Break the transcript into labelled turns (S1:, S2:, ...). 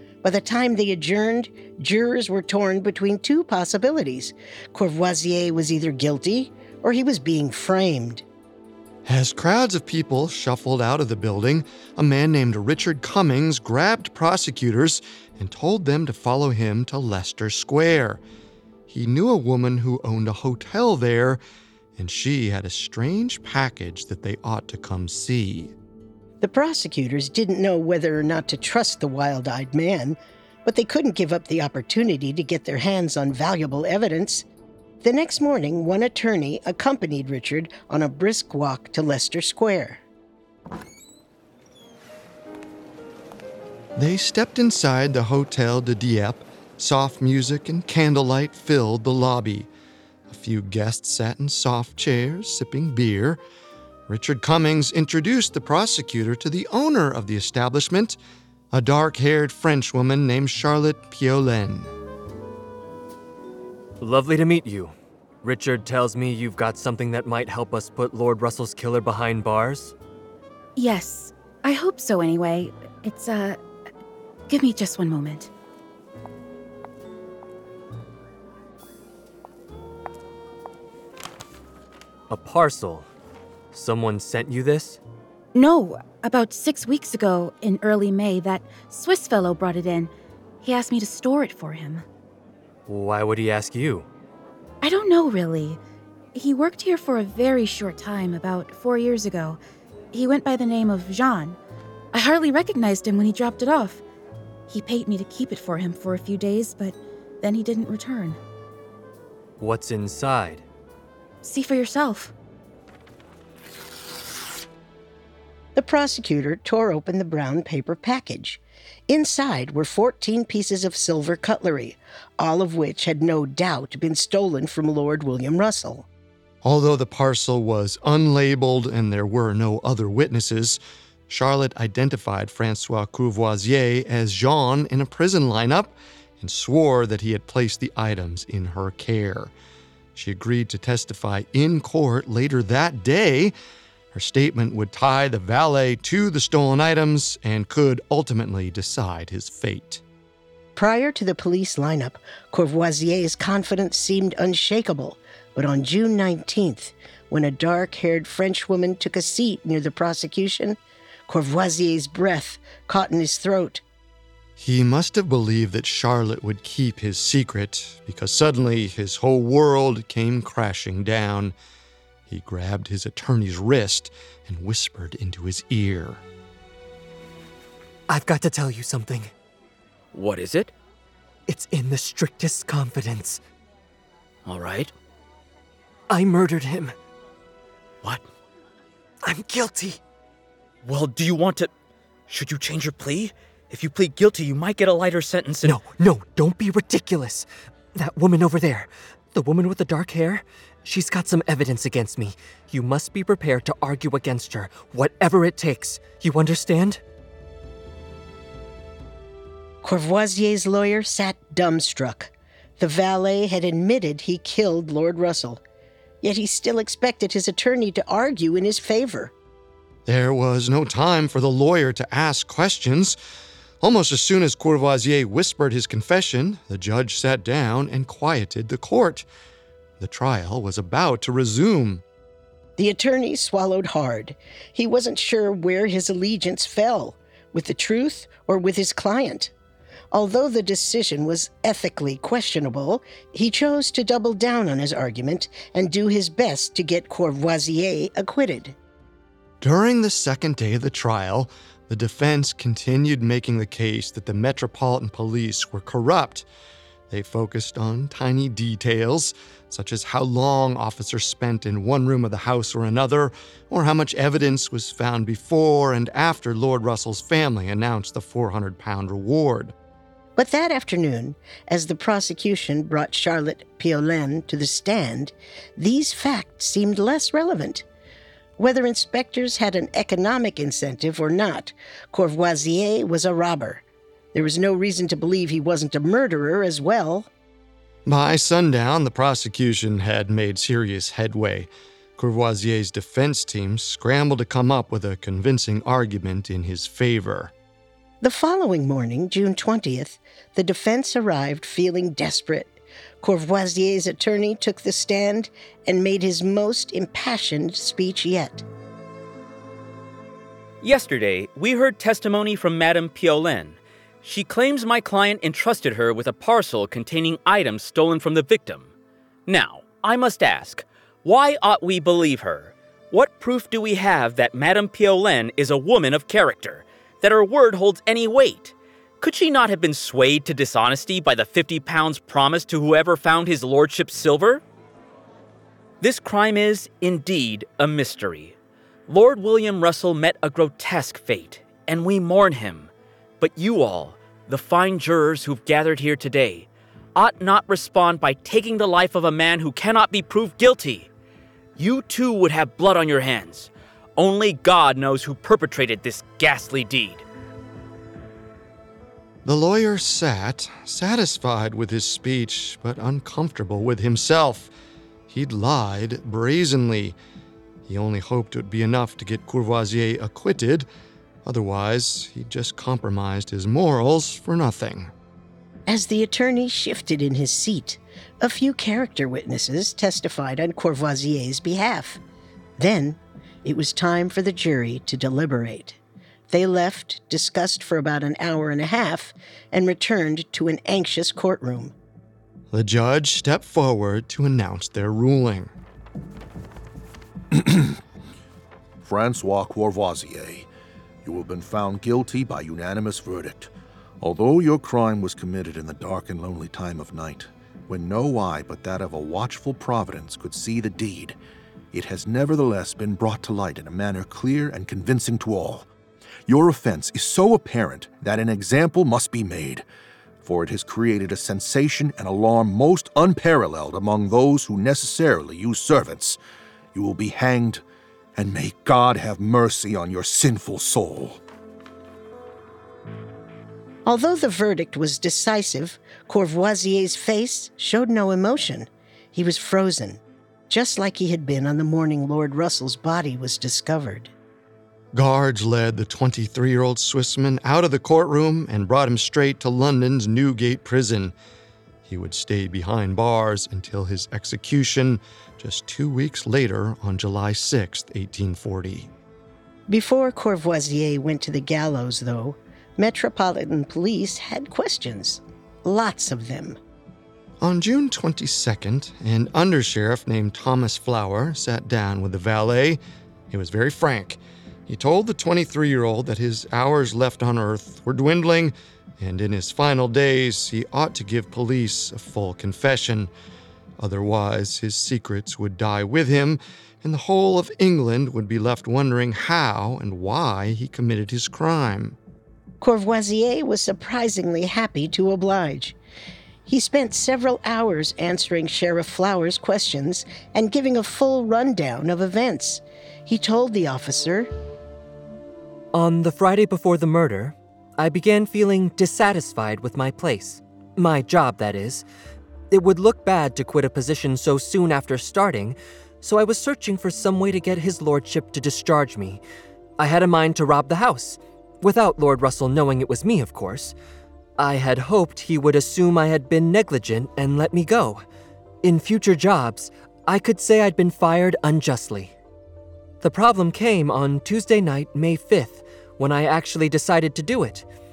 S1: By the time they adjourned, jurors were torn between two possibilities. Courvoisier was either guilty or he was being framed.
S2: As crowds of people shuffled out of the building, a man named Richard Cummings grabbed prosecutors and told them to follow him to Leicester Square. He knew a woman who owned a hotel there, and she had a strange package that they ought to come see.
S1: The prosecutors didn't know whether or not to trust the wild eyed man, but they couldn't give up the opportunity to get their hands on valuable evidence. The next morning, one attorney accompanied Richard on a brisk walk to Leicester Square.
S2: They stepped inside the Hotel de Dieppe. Soft music and candlelight filled the lobby. A few guests sat in soft chairs, sipping beer. Richard Cummings introduced the prosecutor to the owner of the establishment, a dark haired Frenchwoman named Charlotte Piolaine.
S3: Lovely to meet you. Richard tells me you've got something that might help us put Lord Russell's killer behind bars?
S4: Yes, I hope so anyway. It's, uh. Give me just one moment.
S3: A parcel. Someone sent you this?
S4: No, about six weeks ago, in early May, that Swiss fellow brought it in. He asked me to store it for him.
S3: Why would he ask you?
S4: I don't know, really. He worked here for a very short time, about four years ago. He went by the name of Jean. I hardly recognized him when he dropped it off. He paid me to keep it for him for a few days, but then he didn't return.
S3: What's inside?
S4: See for yourself.
S1: The prosecutor tore open the brown paper package. Inside were 14 pieces of silver cutlery, all of which had no doubt been stolen from Lord William Russell.
S2: Although the parcel was unlabeled and there were no other witnesses, Charlotte identified Francois Courvoisier as Jean in a prison lineup and swore that he had placed the items in her care. She agreed to testify in court later that day. Her statement would tie the valet to the stolen items and could ultimately decide his fate.
S1: Prior to the police lineup, Courvoisier's confidence seemed unshakable. But on June 19th, when a dark haired Frenchwoman took a seat near the prosecution, Courvoisier's breath caught in his throat.
S2: He must have believed that Charlotte would keep his secret because suddenly his whole world came crashing down. He grabbed his attorney's wrist and whispered into his ear.
S3: I've got to tell you something.
S5: What is it?
S3: It's in the strictest confidence.
S5: All right.
S3: I murdered him.
S5: What?
S3: I'm guilty.
S5: Well, do you want to. Should you change your plea? If you plead guilty, you might get a lighter sentence. And...
S3: No, no, don't be ridiculous. That woman over there, the woman with the dark hair, she's got some evidence against me. You must be prepared to argue against her, whatever it takes. You understand?
S1: Courvoisier's lawyer sat dumbstruck. The valet had admitted he killed Lord Russell, yet he still expected his attorney to argue in his favor.
S2: There was no time for the lawyer to ask questions. Almost as soon as Courvoisier whispered his confession, the judge sat down and quieted the court. The trial was about to resume.
S1: The attorney swallowed hard. He wasn't sure where his allegiance fell with the truth or with his client. Although the decision was ethically questionable, he chose to double down on his argument and do his best to get Courvoisier acquitted.
S2: During the second day of the trial, the defense continued making the case that the Metropolitan Police were corrupt. They focused on tiny details, such as how long officers spent in one room of the house or another, or how much evidence was found before and after Lord Russell's family announced the 400 pound reward.
S1: But that afternoon, as the prosecution brought Charlotte Piolaine to the stand, these facts seemed less relevant. Whether inspectors had an economic incentive or not, Courvoisier was a robber. There was no reason to believe he wasn't a murderer as well.
S2: By sundown, the prosecution had made serious headway. Courvoisier's defense team scrambled to come up with a convincing argument in his favor.
S1: The following morning, June 20th, the defense arrived feeling desperate. Courvoisier's attorney took the stand and made his most impassioned speech yet.
S5: Yesterday, we heard testimony from Madame Piolaine. She claims my client entrusted her with a parcel containing items stolen from the victim. Now, I must ask, why ought we believe her? What proof do we have that Madame Piolaine is a woman of character, that her word holds any weight? Could she not have been swayed to dishonesty by the 50 pounds promised to whoever found his lordship's silver? This crime is, indeed, a mystery. Lord William Russell met a grotesque fate, and we mourn him. But you all, the fine jurors who've gathered here today, ought not respond by taking the life of a man who cannot be proved guilty. You too would have blood on your hands. Only God knows who perpetrated this ghastly deed.
S2: The lawyer sat, satisfied with his speech, but uncomfortable with himself. He'd lied brazenly. He only hoped it would be enough to get Courvoisier acquitted. Otherwise, he'd just compromised his morals for nothing.
S1: As the attorney shifted in his seat, a few character witnesses testified on Courvoisier's behalf. Then, it was time for the jury to deliberate. They left, discussed for about an hour and a half, and returned to an anxious courtroom.
S2: The judge stepped forward to announce their ruling.
S6: Francois Courvoisier, you have been found guilty by unanimous verdict. Although your crime was committed in the dark and lonely time of night, when no eye but that of a watchful providence could see the deed, it has nevertheless been brought to light in a manner clear and convincing to all. Your offense is so apparent that an example must be made, for it has created a sensation and alarm most unparalleled among those who necessarily use servants. You will be hanged, and may God have mercy on your sinful soul.
S1: Although the verdict was decisive, Courvoisier's face showed no emotion. He was frozen, just like he had been on the morning Lord Russell's body was discovered.
S2: Guards led the 23 year old Swissman out of the courtroom and brought him straight to London's Newgate prison. He would stay behind bars until his execution just two weeks later on July 6, 1840.
S1: Before Courvoisier went to the gallows, though, Metropolitan Police had questions. Lots of them.
S2: On June 22nd, an undersheriff named Thomas Flower sat down with the valet. He was very frank. He told the 23 year old that his hours left on Earth were dwindling, and in his final days, he ought to give police a full confession. Otherwise, his secrets would die with him, and the whole of England would be left wondering how and why he committed his crime.
S1: Courvoisier was surprisingly happy to oblige. He spent several hours answering Sheriff Flower's questions and giving a full rundown of events. He told the officer
S3: on the Friday before the murder, I began feeling dissatisfied with my place. My job, that is. It would look bad to quit a position so soon after starting, so I was searching for some way to get his lordship to discharge me. I had a mind to rob the house, without Lord Russell knowing it was me, of course. I had hoped he would assume I had been negligent and let me go. In future jobs, I could say I'd been fired unjustly. The problem came on Tuesday night, May 5th, when I actually decided to do it.